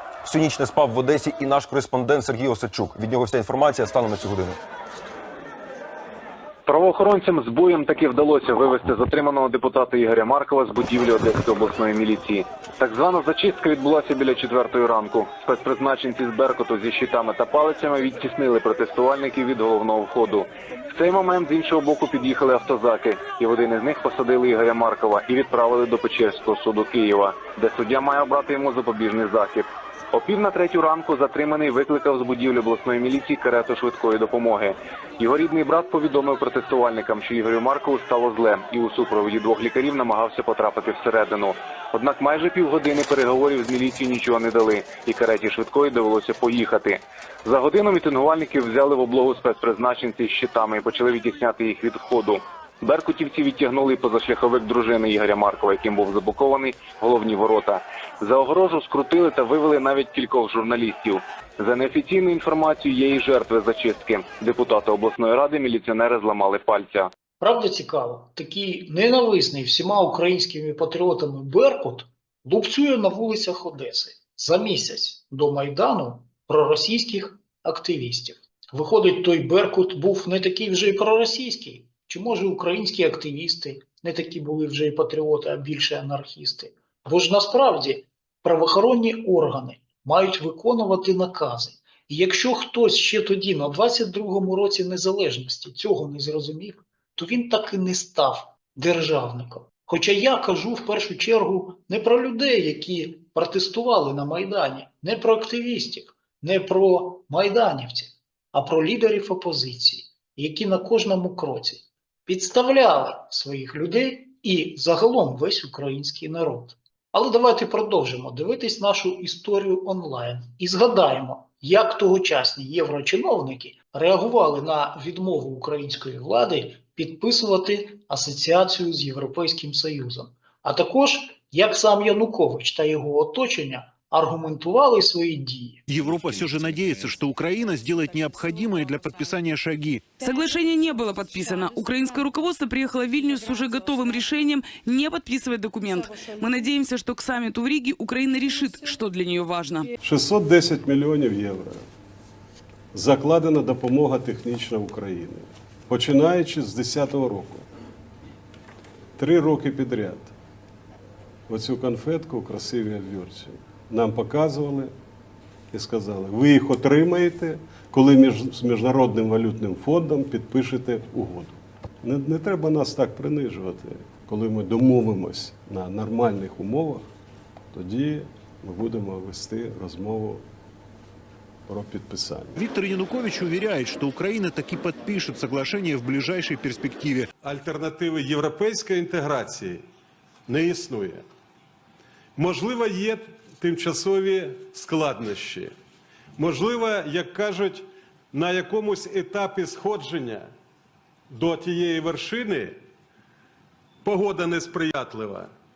Всю ніч не спав в Одесі і наш кореспондент Сергій Осадчук. Від нього вся інформація станом на цю годину. Правоохоронцям з боєм таки вдалося вивести затриманого депутата Ігоря Маркова з будівлі Одеської обласної міліції. Так звана зачистка відбулася біля четвертої ранку. Спецпризначенці з Беркуту зі щитами та палицями відтіснили протестувальників від головного входу. В цей момент з іншого боку під'їхали автозаки, і в один із них посадили Ігоря Маркова і відправили до Печерського суду Києва, де суддя має обрати йому запобіжний захід. О пів на третю ранку затриманий викликав з будівлі обласної міліції карету швидкої допомоги. Його рідний брат повідомив протестувальникам, що Ігорю Маркову стало зле, і у супроводі двох лікарів намагався потрапити всередину. Однак майже півгодини переговорів з міліцією нічого не дали, і кареті швидкої довелося поїхати. За годину мітингувальників взяли в облогу спецпризначенці з щитами і почали відтісняти їх від входу. Беркутівці відтягнули позашляховик дружини Ігоря Маркова, яким був заблокований головні ворота. За огорожу скрутили та вивели навіть кількох журналістів. За неофіційною інформацією є і жертви зачистки. Депутата обласної ради міліціонери зламали пальця. Правда цікаво, такий ненависний всіма українськими патріотами Беркут лупцює на вулицях Одеси за місяць до Майдану проросійських активістів. Виходить, той Беркут був не такий вже й проросійський. Чи може українські активісти не такі були вже і патріоти, а більше анархісти? Бо ж насправді правоохоронні органи мають виконувати накази. І якщо хтось ще тоді, на 22-му році незалежності, цього не зрозумів, то він так і не став державником. Хоча я кажу в першу чергу не про людей, які протестували на Майдані, не про активістів, не про майданівців, а про лідерів опозиції, які на кожному кроці підставляли своїх людей і загалом весь український народ. Але давайте продовжимо дивитись нашу історію онлайн і згадаємо, як тогочасні єврочиновники реагували на відмову української влади підписувати асоціацію з Європейським Союзом, а також як сам Янукович та його оточення аргументували свои дії. Европа все же надеется, что Украина сделает необходимые для подписания шаги. Соглашение не было подписано. Украинское руководство приехало в Вильнюс с уже готовым решением не подписывать документ. Мы надеемся, что к саммиту в Риге Украина решит, что для нее важно. 610 миллионов евро. Закладена допомога технічна України, починаючи з 10-го року. Три роки підряд. Оцю конфетку красиві обвірці нам показували і сказали, ви їх отримаєте, коли між, з Міжнародним валютним фондом підпишете угоду. Не, не треба нас так принижувати. Коли ми домовимось на нормальних умовах, тоді ми будемо вести розмову про підписання. Виктор Янукович уверяет, что Украина таки подпишет соглашение в ближайшей перспективе. Альтернативи європейської інтеграції не існує. Можливо, є тимчасові складнощі. Можливо, як кажуть, на якомусь етапі сходження до тієї вершини погода несприятлива,